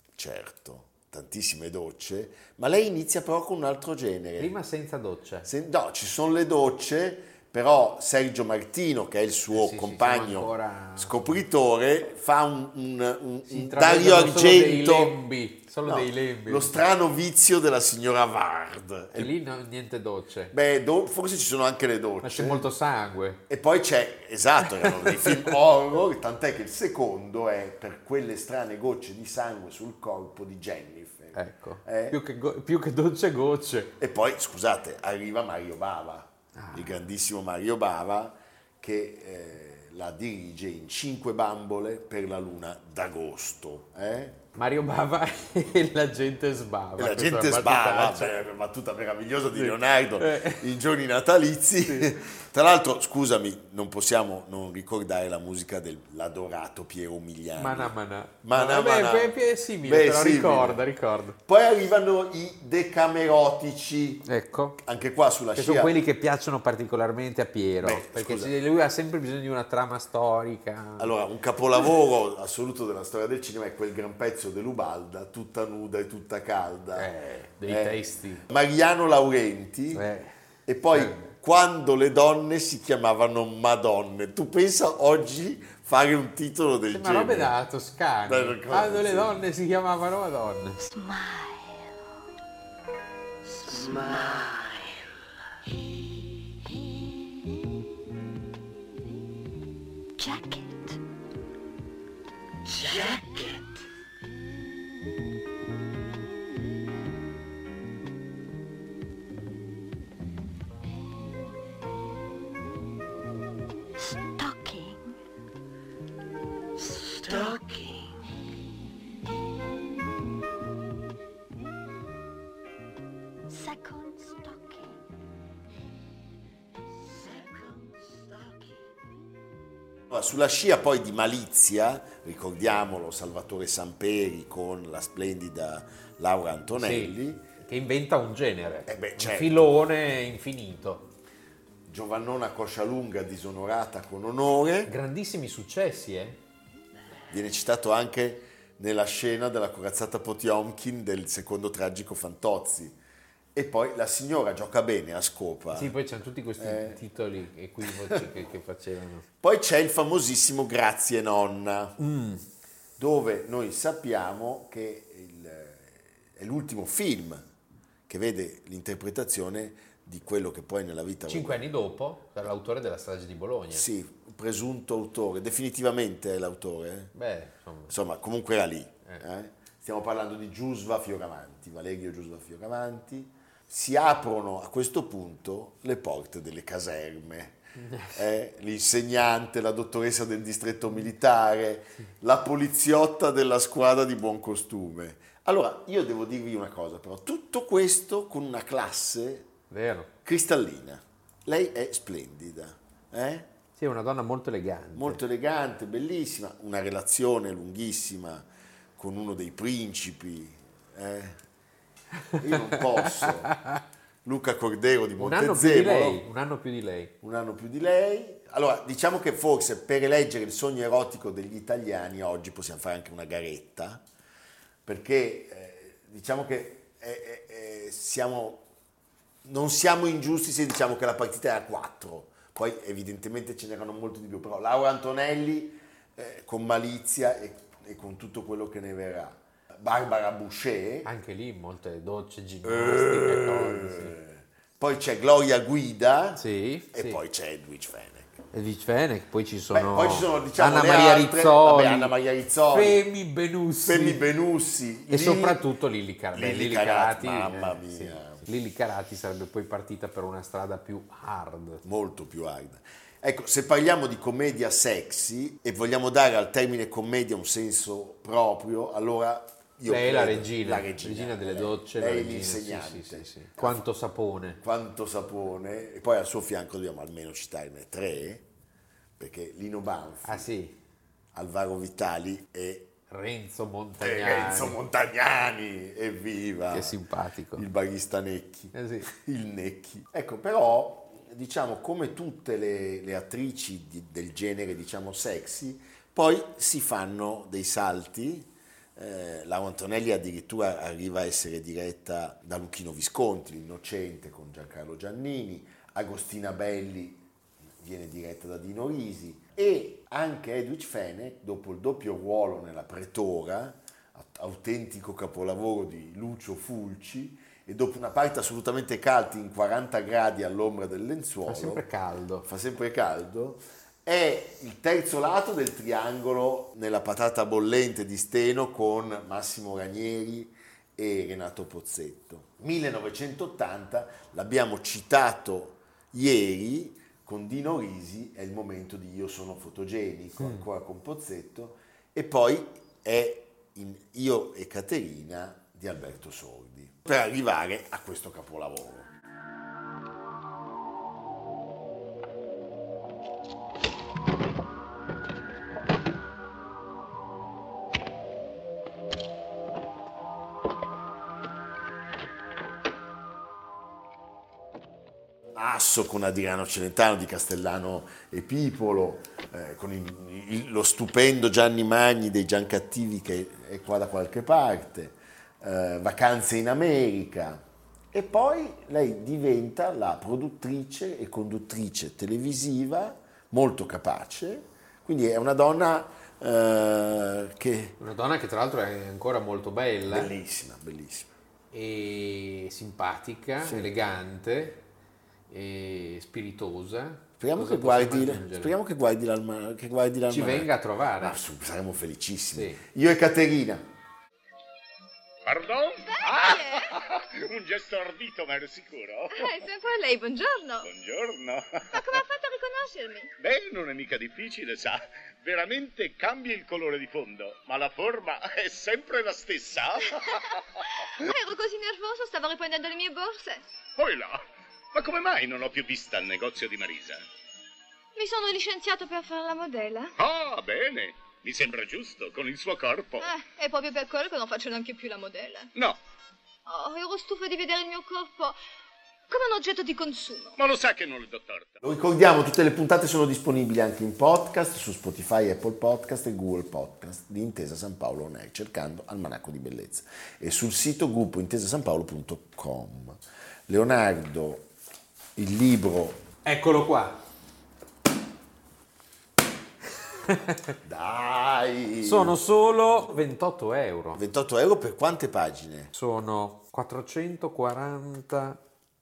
certo, tantissime docce, ma lei inizia però con un altro genere. Prima senza doccia. Se- no, ci sono le docce, però Sergio Martino, che è il suo Eh sì, sì, compagno siamo ancora- scopritore, fa un, un- un- Si un Dario intravedono solo dei Argento. lembi, solo No, dei lembi. Lo strano vizio della signora Vard. E lì no- niente docce. Beh, do- forse ci sono anche le Ma docce. c'è molto sangue. E poi c'è, esatto, erano dei film horror, tant'è che il secondo è per quelle strane gocce di sangue sul corpo di Jennifer. Ecco. Eh. Più, che go- più che docce, gocce. E poi, scusate, arriva Mario Bava, il grandissimo Mario Bava, che eh, la dirige in Cinque bambole per la luna d'agosto. eh? Mario Bava e la gente sbava. E la Questa è gente una sbava, battutaccia. beh, battuta meravigliosa di Sì. Leonardo Eh. in giorni natalizi. Tra l'altro, scusami, non possiamo non ricordare la musica dell'adorato Piero Migliani. Manà, manà. Manà, Vabbè, manà. beh, È simile, Beh, però simile. ricorda, ricorda. Poi arrivano i decamerotici, Ecco, anche qua sulla che scia. sono quelli che piacciono particolarmente a Piero, Beh, perché scusa. se- lui ha sempre bisogno di una trama storica. Allora, un capolavoro assoluto della storia del cinema è quel gran pezzo dell'Ubalda, tutta nuda e tutta calda. Eh, dei Eh. testi. Mariano Laurenti. Eh. E poi Eh. quando le donne si chiamavano Madonne. Tu pensa oggi fare un titolo del Ma robe genere? da Toscana. Dai, per Quando le cosa? donne si chiamavano Madonna. jacket. Jacket. Stocking. Stocking. Second stocking. Second stocking. Allora, Sulla scia poi di Malizia, ricordiamolo, Salvatore Samperi con la splendida Laura Antonelli, Sì, che inventa un genere, Eh beh, un certo. filone infinito. Giovannona Coscialunga disonorata con onore, Grandissimi successi, eh? viene citato anche nella scena della corazzata Potiomkin del secondo tragico Fantozzi. E poi la signora gioca bene a scopa. Sì, poi c'erano tutti questi Ah. Eh. titoli equivoci che, che facevano. Poi c'è il famosissimo Grazie nonna, dove noi sappiamo che il- è l'ultimo film che vede l'interpretazione di quello che poi nella vita... Cinque anni dopo, era l'autore della strage di Bologna. Sì, presunto autore, definitivamente è l'autore. eh. Beh, insomma, Insomma, comunque era lì. eh. Stiamo parlando di Giusva Fioravanti, Valerio Giusva Fioravanti. Si aprono a questo punto le porte delle caserme. Eh, l'insegnante, la dottoressa del distretto militare, la poliziotta della squadra di buon costume. Allora, io devo dirvi una cosa però, tutto questo con una classe vero. cristallina. Lei è splendida, eh? Sì, è una donna molto elegante. molto elegante, bellissima, una relazione lunghissima con uno dei principi. eh. Io non posso. Luca Cordero di un anno più di Montezemolo, lei, un anno più di lei. un anno più di lei. Allora, diciamo che forse per eleggere il sogno erotico degli italiani oggi possiamo fare anche una garetta, perché eh, diciamo che eh, eh, eh, siamo, non siamo ingiusti se diciamo che la partita era a 4, poi evidentemente ce n'erano molti di più, però Laura Antonelli eh, con malizia e, e con tutto quello che ne verrà. Barbara Boucher, Anche lì molte docce, eh, ginnastiche, cose. poi c'è Gloria Guida Sì, e sì. poi c'è Edwidge Fenech. E Vicfene, poi ci Beh, sono, poi ci sono diciamo, Anna, le Maria altre, Rizzoli, vabbè, Anna Maria Rizzoli, Femi Benussi Femi Benussi e Lilli- soprattutto Lilli, Car- Lilli Lilli Carati, Carati. mamma eh, sì, mia. sì. Lilli Carati sarebbe poi partita per una strada più hard. molto più hard. Ecco, se parliamo di commedia sexy e vogliamo dare al termine commedia un senso proprio, allora io Lei è la credo- regina, la regina, delle lei- docce, lei la è regina, sì, l'insegnante. sì, sì, sì. Quanto sapone. Quanto sapone, e poi al suo fianco dobbiamo almeno citarne tre, perché Lino Banfi, Ah sì, Alvaro Vitali e Renzo Montagnani. Renzo Montagnani, evviva! Che simpatico. Il barista Necchi. Eh sì. Il Necchi. Ecco, però, diciamo, come tutte le, le attrici di- del genere, diciamo, sexy, poi si fanno dei salti. Eh, Laura Antonelli addirittura arriva a essere diretta da Luchino Visconti, l'innocente, con Giancarlo Giannini. Agostina Belli viene diretta da Dino Risi. E anche Edwidge Fenech, dopo il doppio ruolo nella Pretora, aut- autentico capolavoro di Lucio Fulci, e dopo una parte assolutamente calda in 40 gradi all'ombra del lenzuolo, Fa sempre caldo. fa sempre caldo, è il terzo lato del triangolo nella patata bollente di Steno con Massimo Ranieri e Renato Pozzetto. 1980 l'abbiamo citato ieri con Dino Risi, è il momento di Io sono fotogenico, ancora con Pozzetto, e poi è in Io e Caterina di Alberto Sordi, per arrivare a questo capolavoro. Asso con Adriano Celentano di Castellano e Pipolo, eh, con il- il- lo stupendo Gianni Magni dei Giancattivi che è qua da qualche parte, eh, Vacanze in America. E poi lei diventa la produttrice e conduttrice televisiva molto capace, quindi è una donna eh, che... Una donna che tra l'altro è ancora molto bella Bellissima, bellissima. e simpatica, Sì. elegante e spiritosa. Speriamo Cosa che, posso guardi, aggiungere? speriamo che guardi l'alma- che guardi ci l'almanacco. venga a trovare. Ma su, saremo felicissimi. Sì. Io e Caterina. Pardon? Ah, un gesto ordito, ma ero sicuro. Eh, sempre lei, buongiorno. Buongiorno. Ma come ha fatto a riconoscermi? Beh, non è mica difficile, sa. Veramente cambia il colore di fondo, ma la forma è sempre la stessa. Ero così nervoso, stavo riprendendo le mie borse. Poi là. Ma come mai non ho più vista al negozio di Marisa? Mi sono licenziato per fare la modella. Ah, bene. Mi sembra giusto, con il suo corpo. Eh, è proprio per quello che non faccio neanche più la modella. No, Oh, ero stufa di vedere il mio corpo come un oggetto di consumo. ma lo sa che non le do torto. Lo ricordiamo, tutte le puntate sono disponibili anche in podcast su Spotify, Apple Podcast e Google Podcast di Intesa San Paolo On Air, cercando Almanacco di Bellezza e sul sito gruppointesasanpaolo.com. Leonardo, il libro Eccolo qua. Dai! Sono solo 28 euro. 28 euro per quante pagine? Sono 447.